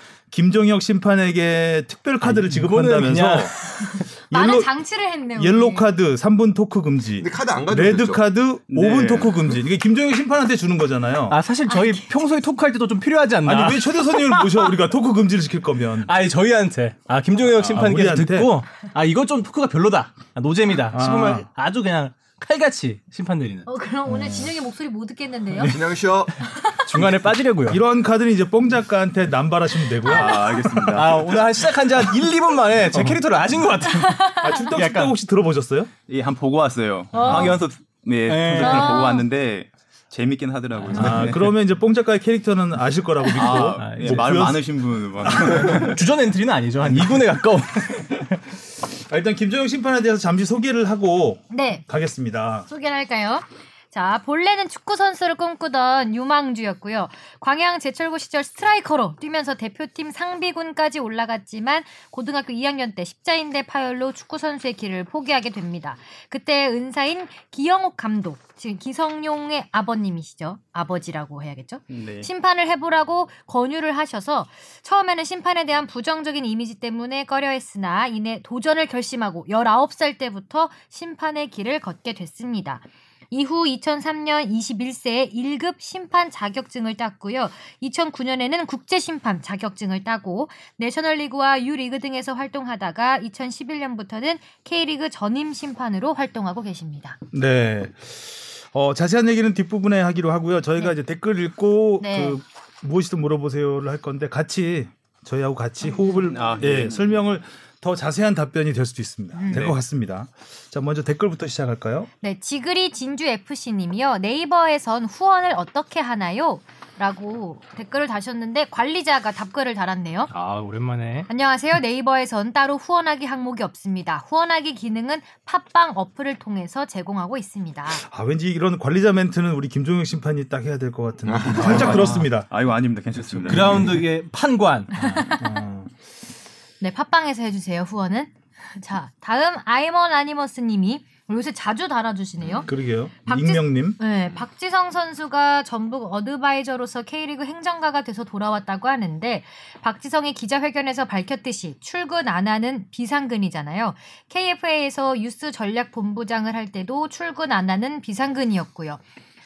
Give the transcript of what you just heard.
김종혁 심판에게 특별 카드를 지급한다면서 그냥- 많은 장치를 했네요. 옐로 카드 3분 토크 금지. 근데 카드 안 가져오셨죠? 레드 카드 5분 네. 토크 금지. 이게 김종혁 심판한테 주는 거잖아요. 아 사실 저희 평소에 토크할 때도 좀 필요하지 않나? 아니 왜 초대 손님을 모셔 우리가 토크 금지를 시킬 거면 아니 저희한테 아 김종혁 심판께서 우리한테? 듣고 아 이거 좀 토크가 별로다 아, 노잼이다 아. 싶으면 아주 그냥 칼같이 심판 내리는 어, 그럼 오늘 진영의 목소리 못 듣겠는데요? 네. 진영 씨요. 중간에 빠지려고요. 이런 카드는 이제 뽕 작가한테 남발하시면 되고요. 아, 알겠습니다. 아 오늘 한 시작한 지 한 1, 2분 만에 제 캐릭터를 아신 것 같아요. 아, 출동 약간- 축덕 혹시 들어보셨어요? 예, 한 보고 왔어요. 어. 황현섭 네, 네. 아. 보고 왔는데 재밌긴 하더라고요. 아, 네. 그러면 이제 뽕 작가의 캐릭터는 아실 거라고 믿고 아, 예, 뭐말 부연- 많으신 분. 막. 주전 엔트리는 아니죠. 한 2군에 가까운. 아, 일단 김종혁 심판에 대해서 잠시 소개를 하고 네. 가겠습니다. 소개를 할까요? 자, 본래는 축구 선수를 꿈꾸던 유망주였고요. 광양 제철고 시절 스트라이커로 뛰면서 대표팀 상비군까지 올라갔지만 고등학교 2학년 때 십자인대 파열로 축구 선수의 길을 포기하게 됩니다. 그때 은사인 기영옥 감독, 지금 기성용의 아버님이시죠. 아버지라고 해야겠죠? 네. 심판을 해보라고 권유를 하셔서 처음에는 심판에 대한 부정적인 이미지 때문에 꺼려했으나 이내 도전을 결심하고 19살 때부터 심판의 길을 걷게 됐습니다. 이후 2003년 21세에 1급 심판 자격증을 땄고요. 2009년에는 국제 심판 자격증을 따고 내셔널리그와 유리그 등에서 활동하다가 2011년부터는 K리그 전임 심판으로 활동하고 계십니다. 네. 어, 자세한 얘기는 뒷부분에 하기로 하고요. 저희가 네. 이제 댓글 읽고 네. 그 무엇이든 물어보세요를 할 건데 같이 저희하고 같이 호흡을 아, 예, 네. 설명을 더 자세한 답변이 될 수도 있습니다. 음. 될것 같습니다. 자, 먼저 댓글부터 시작할까요? 네, 지그리 진주 FC님이요. 네이버에선 후원을 어떻게 하나요? 라고 댓글을 다셨는데 관리자가 답글을 달았네요. 아 오랜만에. 안녕하세요. 네이버에선 따로 후원하기 항목이 없습니다. 후원하기 기능은 팟빵 어플을 통해서 제공하고 있습니다. 아, 왠지 이런 관리자 멘트는 우리 김종혁 심판이 딱 해야 될 것 같은 느낌 살짝 들었습니다. 아, 이거 아닙니다. 괜찮습니다. 그라운드의 판관. 어, 네, 팟빵에서 해주세요. 후원은. 자, 다음 아이먼 아니머스 님이 요새 자주 달아주시네요. 그러게요. 박지- 익명님. 네, 박지성 선수가 전북 어드바이저로서 K리그 행정가가 돼서 돌아왔다고 하는데 박지성이 기자회견에서 밝혔듯이 출근 안 하는 비상근이잖아요. KFA에서 유스 전략 본부장을 할 때도 출근 안 하는 비상근이었고요.